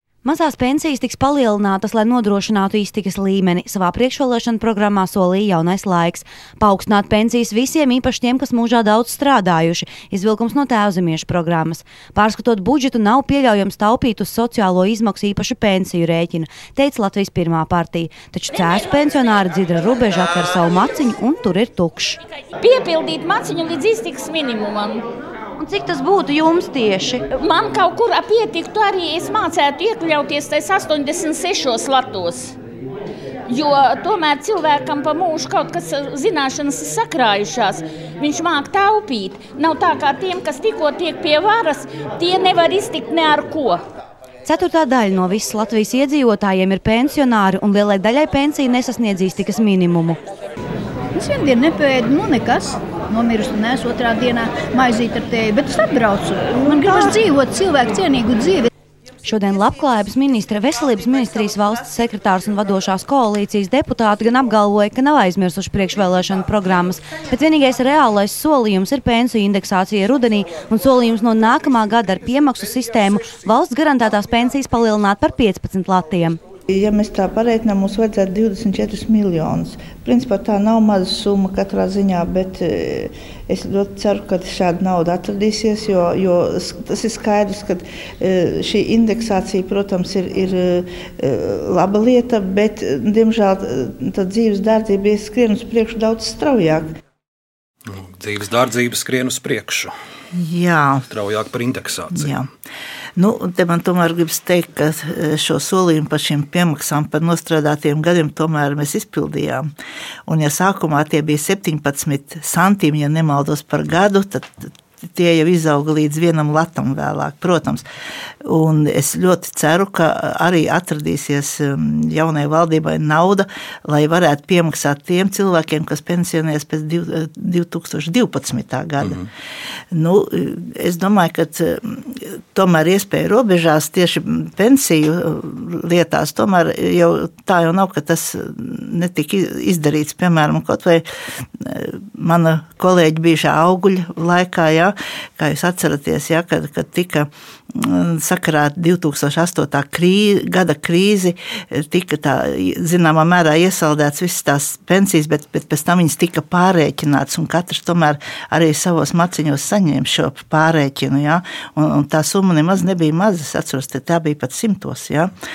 Mazās pensijas tiks palielinātas, lai nodrošinātu iztikas līmeni. Savā priekšvēlēšana programmā solīja jaunais laiks. Paaugstināt pensijas visiem, īpaši tiem, kas mūžā daudz strādājuši. Izvilkums no tēvzemiešu programmas. Pārskatot budžetu, nav pieļaujams taupīt uz sociālo izmaksu īpašu pensiju rēķinu, teica Latvijas pirmā partija. Taču cēsu pensionāri dzidra robežu atver savu maciņu, un tur ir tukšs. Piepildīt maciņu līdz iztiks minimumam. Un cik tas būtu jums tieši? Man kaut kur pietiktu arī, es mācētu iekļauties tajos 86 latos. Jo tomēr cilvēkam pa mūžu kaut kas zināšanas ir sakrājušās. Viņš māk taupīt. Nav tā kā tiem, kas tikko tiek pie varas, tie nevar iztikt ne ar ko. Ceturtā daļa no visas Latvijas iedzīvotājiem ir pensionāri, un lielai daļai pensija nesasniedz iztikas minimumu. Es vienu dienu nepēdu, nu nekas. Nomirusi un es otrā dienā maizīti ar tevi, bet es atbraucu. Man gribas dzīvot cilvēku cienīgu dzīvi. Šodien Labklājības ministra, Veselības ministrijas valsts sekretārs un vadošās koalīcijas deputāti gan apgalvoja, ka nav aizmirsuši priekšvēlēšanu programmas, bet vienīgais reālais solījums ir pensiju indeksācija rudenī un solījums no nākamā gada ar piemaksu sistēmu valsts garantētās pensijas palielināt par 15 latiem. Ja mēs tā pareiķinām, mums vajadzētu 24 miljonus. Principā tā nav maza summa katrā ziņā, bet eh, es ļoti ceru, ka šāda nauda atradīsies. Jo, jo tas ir skaidrs, ka eh, šī indeksācija, protams, ir, ir eh, laba lieta, bet, diemžēl, tā dzīves dārdzība ir skrien uz priekšu daudz straujāk. Dzīves dārdzība skrien uz priekšu. Jā. straujāk par indeksāciju. Jā. Nu, te man tomēr gribas teikt, ka eh, šo solījumu par šīm piemaksām par nostrādātiem gadiem tomēr mēs izpildījām. Un ja sākumā tie bija 17 centīmi, ja nemaldos par gadu, tad tie jau izauga līdz vienam latam vēlāk, protams. Un es ļoti ceru, ka arī atradīsies um, jaunai valdībai nauda, lai varētu piemaksāt tiem cilvēkiem, kas pensionēs pēc 2012. gada. Mm -hmm. nu, es domāju, ka tomēr iespēja robežās tieši pensiju uh, lietās, tomēr jau tā jau nav, ka tas netika izdarīts, piemēram, kaut vai uh, mana kolēģa bijušā auguļa laikā, jā, kā jūs atceraties, ja, kad, kad tika sakarā 2008. Krī, gada krīzi, tika tā, zināmā mērā iesaldēts visas tās pensijas, bet, bet pēc tam viņas tika pārēķināts, un katrs tomēr arī savos maciņos saņēma šo pārēķinu, ja, un, un tā summa nemaz nebija maza, es atceros, tā bija pat simtos, ja.